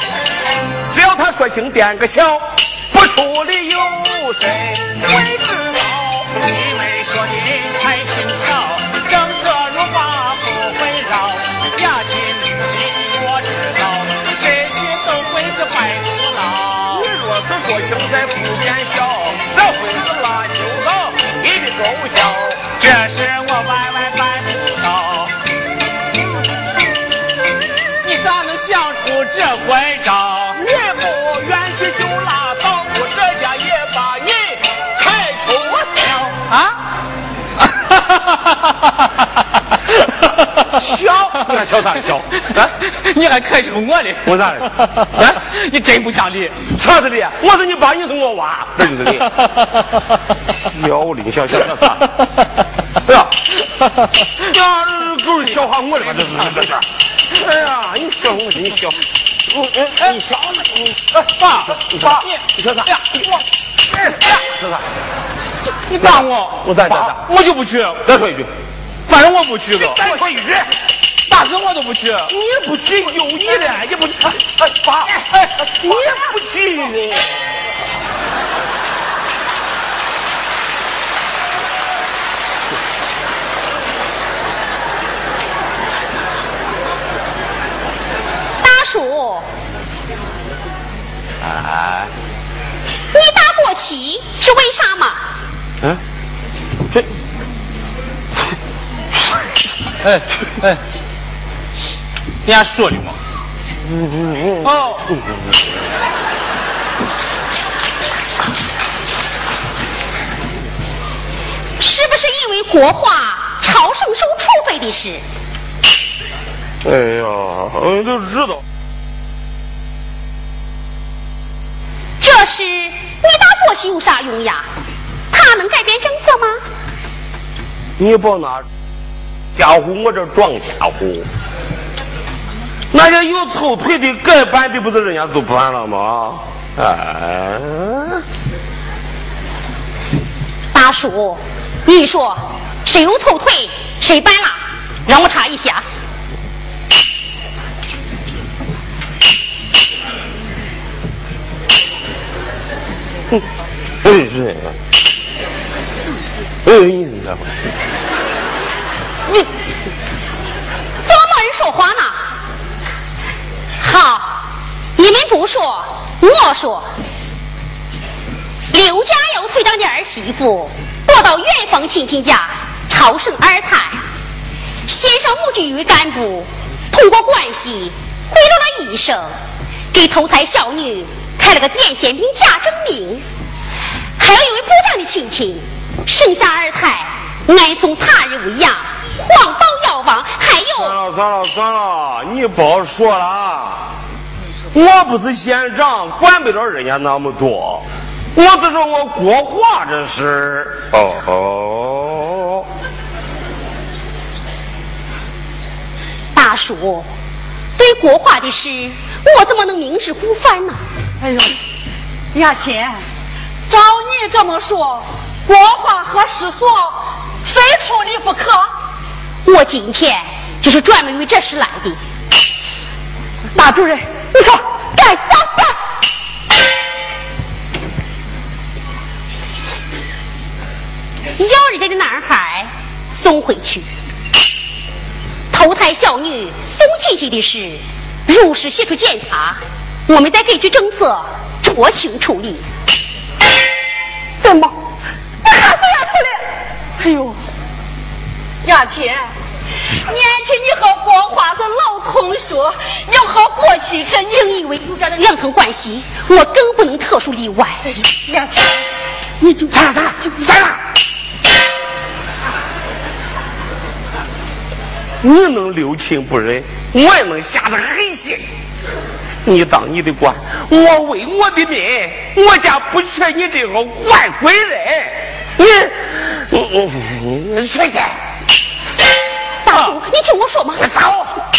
只要他说情点个小，不出理由谁会知道？你们说的太在不见笑，这会是拉修道，你的功效。这事我万万办不到，你咋能想出这怪招？你不愿去就拉倒，我这家也把你开除掉。啊！哈哈哈哈哈哈笑，你看笑啥笑？啊，你还开除我嘞？我咋的？啊！你真不讲理！啥子理？我是你爸，你是我娃，这就是理。小林，小小小啥？哎呀，呀，狗笑话我的吧？这是这是。哎呀，你笑我，你笑。你笑你，哎，爸爸，你笑啥？呀，我，哎呀？你打我，我咋咋咋？我就不去，再说一句，反正我不去的，再说一句，打死我都不去。你不去有你了，也不，哎，爸，哎，你不去。大叔，哎，你打国旗是为啥嘛？嗯，这，哎哎，人家说的嘛。哦，是不是因为国画朝圣收处分的事？哎呀，我都知道。这事你打过去有啥用呀？他能改变政策吗？你别拿家伙我这装家伙，那些有凑腿的该办的不是人家都办了吗？哎，大叔，你说谁有凑腿谁办了？让我查一下。哎是，哎你这你怎么没人说话呢？好，你们不说，我说。刘家要推当的儿媳妇，躲到远方亲戚家超生二胎，县上某局域干部通过关系贿赂了医生，给头胎小女开了个癫痫病假证明。还有一位部长的亲戚生下二胎，爱送他人为养，黄宝药王，还有算了算了算了，你别说了，我不是县长，管不了人家那么多。我只说我国画这事。哦哦，大叔，对国画的事，我怎么能明知故犯呢？哎呦，雅琴，照你这么说，国画和诗所非处理不可。我今天就是专门为这事来的。大主任，你说该怎么办？要人家的男孩送回去，投胎小女送进去的事，如实写出检查，我们再根据政策酌情处理。怎么？你还是要处理？哎呦，雅琴，年轻你和光华是老同学，要和过去是正因为有这两层关系，我更不能特殊例外。雅琴，你就算了算了算了。你能留情不忍，我也能下得狠心。你当你的官，我为我的民，我家不缺你这个外国人。你，你你出去！大叔，你听我说嘛。走！